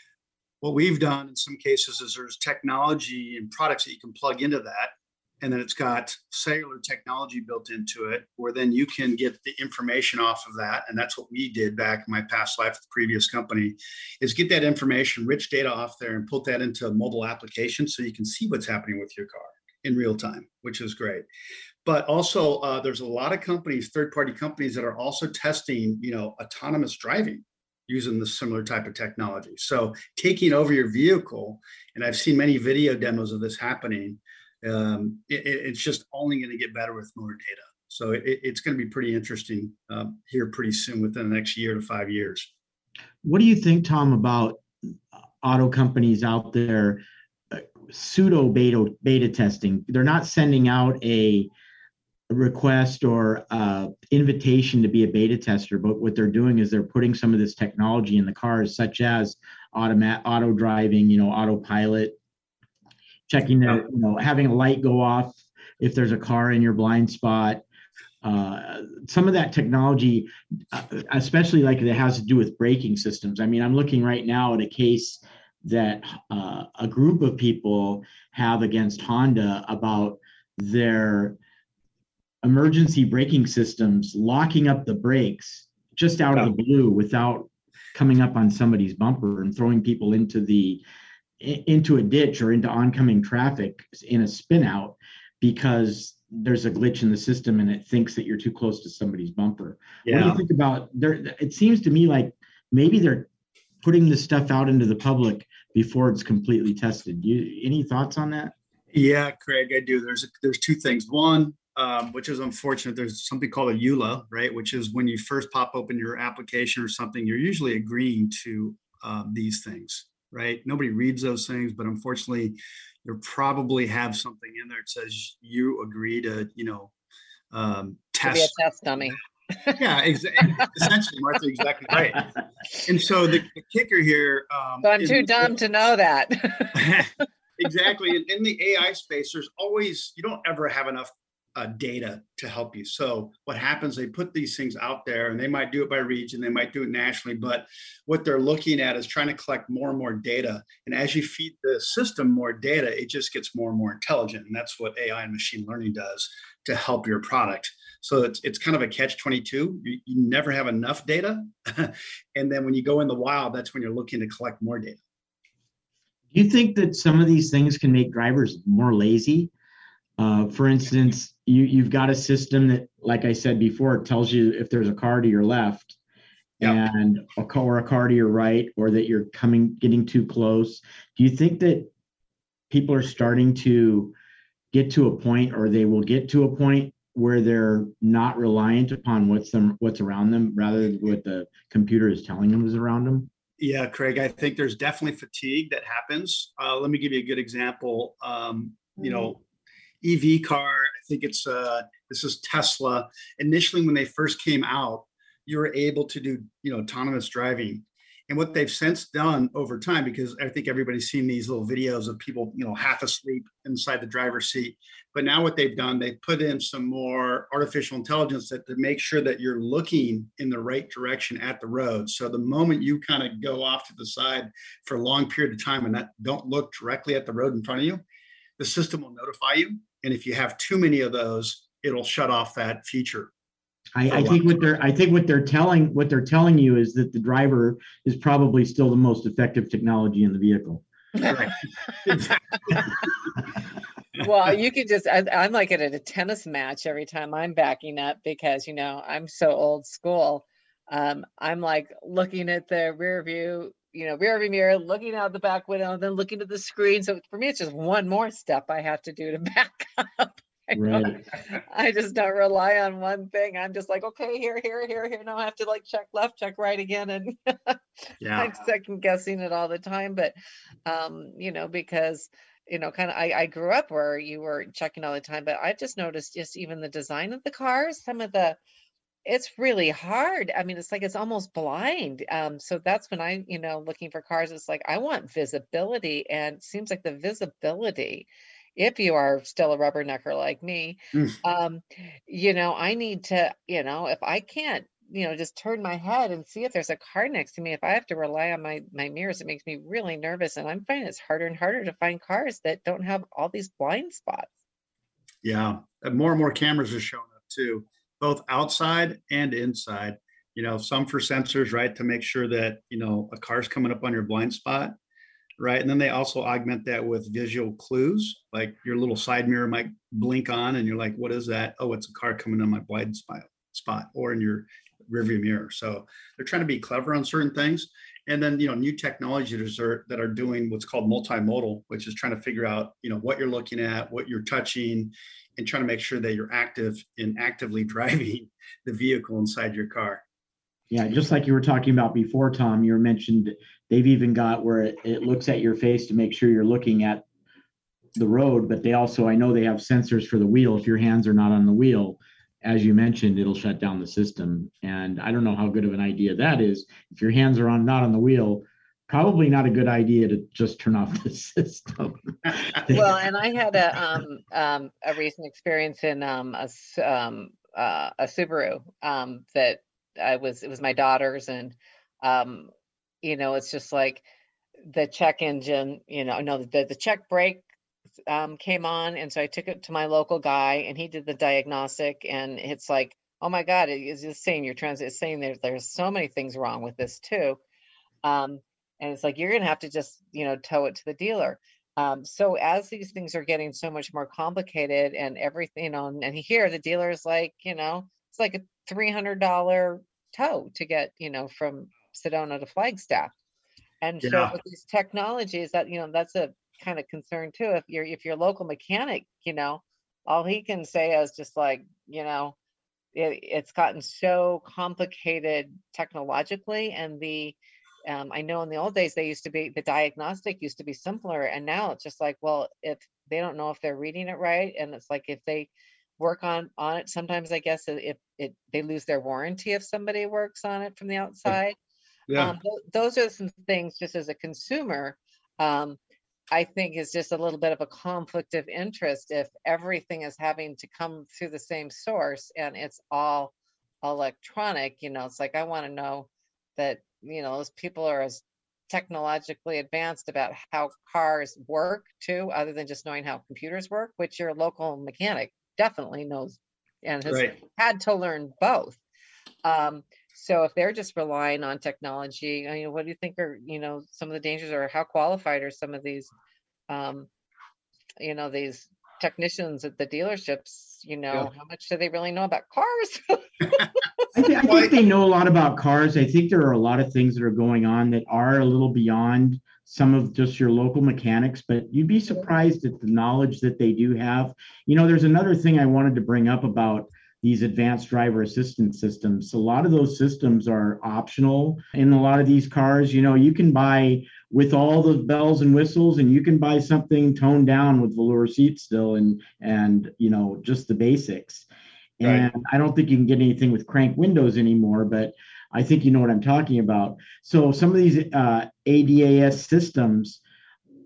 What we've done in some cases is there's technology and products that you can plug into that and then it's got cellular technology built into it where then you can get the information off of that and that's what we did back in my past life with the previous company is get that information rich data off there and put that into a mobile application so you can see what's happening with your car in real time which is great. But also uh, there's a lot of companies third party companies that are also testing you know autonomous driving using the similar type of technology. So taking over your vehicle and i've seen many video demos of this happening um, it, it's just only going to get better with more data. So it, it's going to be pretty interesting um, here pretty soon within the next year to five years. What do you think, Tom, about auto companies out there uh, pseudo beta beta testing? They're not sending out a request or uh, invitation to be a beta tester, but what they're doing is they're putting some of this technology in the cars, such as automat auto driving, you know, autopilot, checking the, you know, having a light go off if there's a car in your blind spot. Uh, some of that technology, uh, especially like it has to do with braking systems. I mean, I'm looking right now at a case that uh, a group of people have against Honda about their emergency braking systems locking up the brakes just out of the blue without coming up on somebody's bumper and throwing people into the into a ditch or into oncoming traffic in a spin out because there's a glitch in the system and it thinks that you're too close to somebody's bumper. What do you think about there? It seems to me like maybe they're putting this stuff out into the public before it's completely tested. You any thoughts on that? Yeah, Craig, I do. There's there's two things. One, um, which is unfortunate. There's something called a EULA, right? Which is when you first pop open your application or something, you're usually agreeing to um, these things, right? Nobody reads those things, but unfortunately, you probably have something in there that says you agree to, you know, um, To be a test. test dummy. Yeah, exactly. Essentially, Martha, exactly right. And so the, the kicker here. Um, So I'm is- too dumb to know that. exactly. In, in the AI space, there's always, you don't ever have enough uh, data to help you. So what happens, they put these things out there and they might do it by region, they might do it nationally, but what they're looking at is trying to collect more and more data. And as you feed the system more data, it just gets more and more intelligent. And that's what AI and machine learning does to help your product. So it's, it's kind of a catch 22. You, you never have enough data. and then when you go in the wild, that's when you're looking to collect more data. Do you think that some of these things can make drivers more lazy? Uh, for instance, you you've got a system that, like I said before, it tells you if there's a car to your left Yeah. and a car or a car to your right, or that you're coming getting too close. Do you think that people are starting to get to a point, or they will get to a point where they're not reliant upon what's them what's around them, rather than what the computer is telling them is around them? Yeah, Craig, I think there's definitely fatigue that happens. Uh, let me give you a good example. Um, you know, EV car, I think it's uh, this is Tesla. Initially, when they first came out, you were able to do you know autonomous driving, and what they've since done over time, because I think everybody's seen these little videos of people you know half asleep inside the driver's seat. But now what they've done, they put in some more artificial intelligence that to make sure that you're looking in the right direction at the road. So the moment you kind of go off to the side for a long period of time and that don't look directly at the road in front of you, the system will notify you. And if you have too many of those, it'll shut off that feature. I, I think what they're I think what they're telling what they're telling you is that the driver is probably still the most effective technology in the vehicle. Right. Well, you could just, I, I'm like at a tennis match every time I'm backing up because, you know, I'm so old school. Um, I'm like looking at the rear view, you know, rear view mirror, looking out the back window, and then looking at the screen. So for me, it's just one more step I have to do to back up. I Right. I just don't rely on one thing. I'm just like, okay, here, here, here, here. Now I have to like check left, check right again. And Yeah. I'm second guessing it all the time, but um, you know, because you know, kind of I, I grew up where you were checking all the time, but I've just noticed just even the design of the cars, some of the it's really hard. I mean, it's like it's almost blind. Um, so that's when I, you know, looking for cars, it's like I want visibility, and it seems like the visibility, if you are still a rubbernecker like me, Mm. um, you know, I need to, you know, if I can't, you know, just turn my head and see if there's a car next to me, if I have to rely on my my mirrors, it makes me really nervous. And I'm finding it's harder and harder to find cars that don't have all these blind spots. Yeah. More and more cameras are showing up too, both outside and inside. You know, some for sensors, right, to make sure that, you know, a car's coming up on your blind spot, right? And then they also augment that with visual clues, like your little side mirror might blink on and you're like, what is that? Oh, it's a car coming on my blind spot spot or in your rearview mirror. So they're trying to be clever on certain things. And then, you know, new technologies are, that are doing what's called multimodal, which is trying to figure out, you know, what you're looking at, what you're touching, and trying to make sure that you're active in actively driving the vehicle inside your car. Yeah, just like you were talking about before, Tom, you mentioned they've even got where it, it looks at your face to make sure you're looking at the road, but they also, I know they have sensors for the wheel. If your hands are not on the wheel, as you mentioned, it'll shut down the system. And I don't know how good of an idea that is. If your hands are on not on the wheel, probably not a good idea to just turn off the system. well and i had a um um a recent experience in um a um uh, a subaru um that i was it was my daughter's and um you know it's just like the check engine you know no the, the check brake um, came on, and so I took it to my local guy, and he did the diagnostic, and it's like, oh my God, it is just saying your transit is saying there, there's so many things wrong with this too. Um, and it's like you're gonna have to just, you know, tow it to the dealer. Um, so as these things are getting so much more complicated and everything, you know, and, and here the dealer is like, you know, it's like a three hundred dollar tow to get, you know, from Sedona to Flagstaff. And so with these technologies that, you know, that's a kind of concern too. If you're, if your local mechanic, you know, all he can say is just like, you know, it, it's gotten so complicated technologically and the, um, I know in the old days, they used to be, the diagnostic used to be simpler and now it's just like, well, if they don't know if they're reading it right, and it's like if they work on, on it, sometimes I guess if it, they lose their warranty if somebody works on it from the outside. Yeah, Um, tho- those are some things, just as a consumer, um, I think is just a little bit of a conflict of interest if everything is having to come through the same source and it's all electronic, you know, it's like, I want to know that, you know, those people are as technologically advanced about how cars work too, other than just knowing how computers work, which your local mechanic definitely knows and has right. had to learn both. Um, so if they're just relying on technology, I mean, what do you think are, you know, some of the dangers or how qualified are some of these, um, you know, these technicians at the dealerships, you know, how much do they really know about cars? I think, I- think they know a lot about cars. I think there are a lot of things that are going on that are a little beyond some of just your local mechanics, but you'd be surprised at the knowledge that they do have. You know, there's another thing I wanted to bring up about these advanced driver assistance systems. A lot of those systems are optional in a lot of these cars. You know, you can buy with all the bells and whistles and you can buy something toned down with velour seats still and and you know just the basics. And I don't think you can get anything with crank windows anymore, but I think you know what I'm talking about. So some of these uh, ADAS systems,